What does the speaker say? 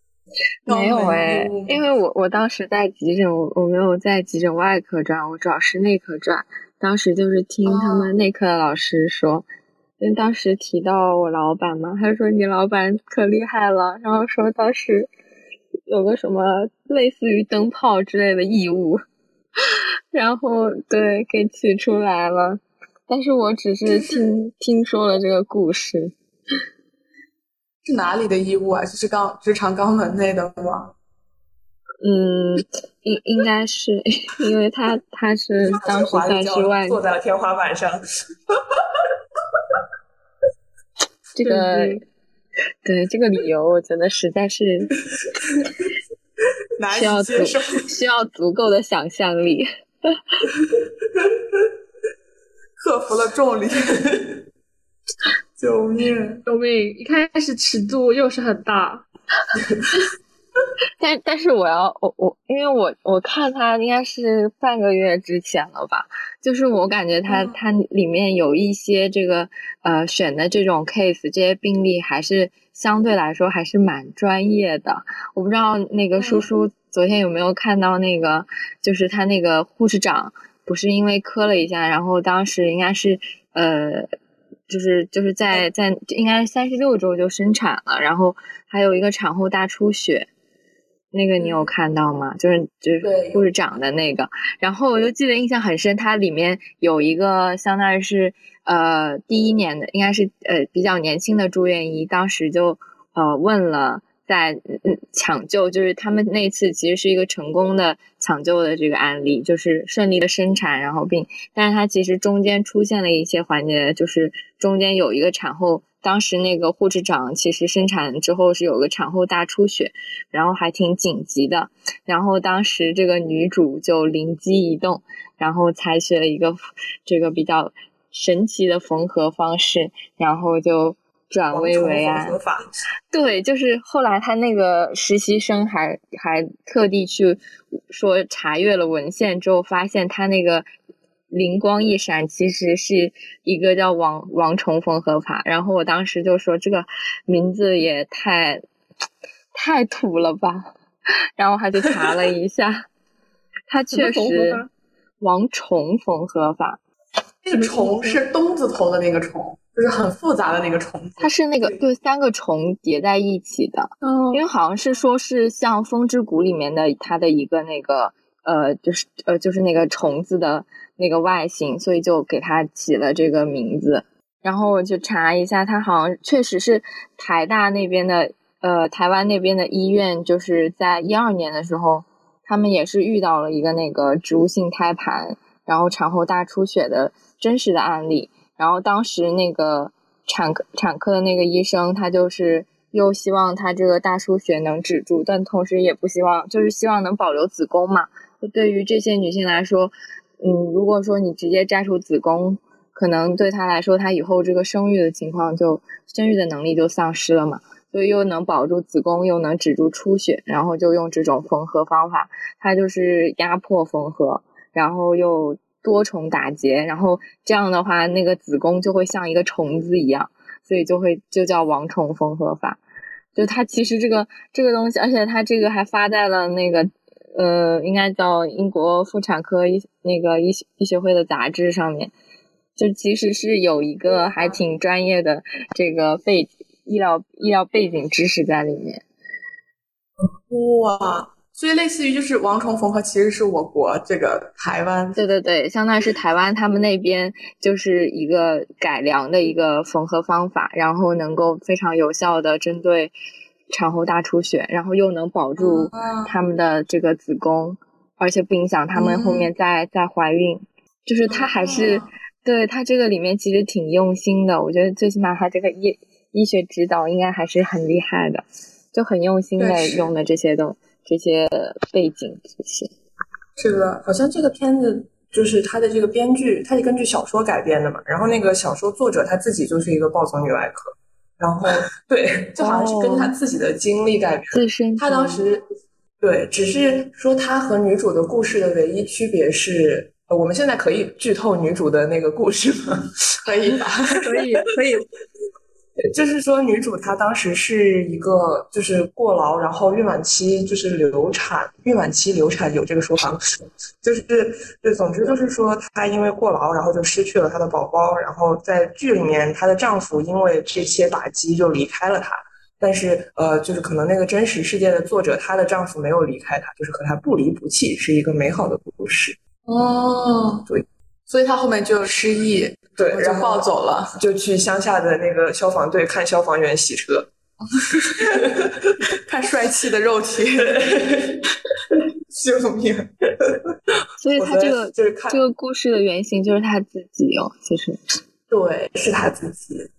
没有哎哎，因为我我当时在急诊，我我没有在急诊外科转，我主要是内科转。当时就是听他哦们内科的老师说，因为当时提到我老板嘛，他说你老板可厉害了，然后说当时有个什么类似于灯泡之类的异物，然后对给取出来了，但是我只是听听说了这个故事。是哪里的异物啊？就是肛直肠肛门内的吗？嗯，应应该是 因为他他是当时在之外，坐在了天花板上。这个对对 这个理由，我觉得实在是需要足。需要足够的想象力。克服了重力，救命！救命！一开始尺度又是很大，但但是我要我我，因为我我看他应该是半个月之前了吧，就是我感觉他嗯他里面有一些这个呃选的这种 case，这些病例还是相对来说还是蛮专业的。我不知道那个叔叔昨天有没有看到那个，就是他那个护士长不是因为磕了一下，然后当时应该是呃。就是就是在在应该三十六周就生产了，然后还有一个产后大出血，那个你有看到吗？就是就是护士长的那个，然后我就记得印象很深，它里面有一个相当于是呃第一年的，应该是呃比较年轻的住院医，当时就呃问了。在嗯抢救，就是他们那次其实是一个成功的抢救的这个案例，就是顺利的生产，然后并，但是它其实中间出现了一些环节，就是中间有一个产后，当时那个护士长其实生产之后是有个产后大出血，然后还挺紧急的，然后当时这个女主就灵机一动，然后采取了一个这个比较神奇的缝合方式，然后就转危为安。合法，对，就是后来他那个实习生还还特地去说查阅了文献之后，发现他那个灵光一闪，其实是一个叫王王虫缝合法。然后我当时就说这个名字也太太土了吧，然后还去查了一下，它确实王虫缝合法。那个虫是东字头的那个虫，就是很复杂的那个虫。它是那个对三个虫叠在一起的，哦因为好像是说是像《风之谷》里面的它的一个那个呃，就是呃，就是那个虫子的那个外形，所以就给他起了这个名字。然后我就查一下，他好像确实是台大那边的呃，台湾那边的医院，就是在一二年的时候，他们也是遇到了一个那个植物性胎盘，然后产后大出血的真实的案例。然后当时那个产科产科的那个医生，他就是又希望他这个大出血能止住，但同时也不希望，就是希望能保留子宫嘛。就对于这些女性来说，嗯，如果说你直接摘除子宫，可能对她来说，她以后这个生育的情况就生育的能力就丧失了嘛。所以又能保住子宫，又能止住出血，然后就用这种缝合方法，它就是压迫缝合，然后又多重打结，然后这样的话，那个子宫就会像一个虫子一样，所以就会就叫王虫缝合法。就它其实这个这个东西，而且它这个还发在了那个呃，应该叫英国妇产科医那个医医学会的杂志上面，就其实是有一个还挺专业的这个背医疗医疗背景知识在里面。哇，所以类似于就是王重缝合，其实是我国这个台湾对对对，相当于是台湾他们那边就是一个改良的一个缝合方法，然后能够非常有效的针对产后大出血，然后又能保住啊他们的这个子宫，而且不影响他们后面再再怀孕。就是他还是啊对他这个里面其实挺用心的，我觉得最起码他这个医医学指导应该还是很厉害的，就很用心的用的这些东这些背景这些。是的，好像这个片子就是他的这个编剧，他是根据小说改编的嘛，然后那个小说作者他自己就是一个暴走女外科，然后对，就好像是根据他自己的经历改编。自身他当时对，只是说他和女主的故事的唯一区别是，呃我们现在可以剧透女主的那个故事吗？可以吧？可以可以，就是说，女主她当时是一个就是过劳，然后孕晚期就是流产，孕晚期流产有这个说法吗？就是对，总之就是说，她因为过劳，然后就失去了她的宝宝，然后在剧里面，她的丈夫因为这些打击就离开了她，但是呃，就是可能那个真实世界的作者，她的丈夫没有离开她，就是和她不离不弃，是一个美好的故事。哦，对，所以她后面就失忆，对，然后抱走了，就去乡下的那个消防队看消防员洗车。看帅气的肉体，救命！所以他这个就是看这个故事的原型就是他自己哦，其实对，是他自己。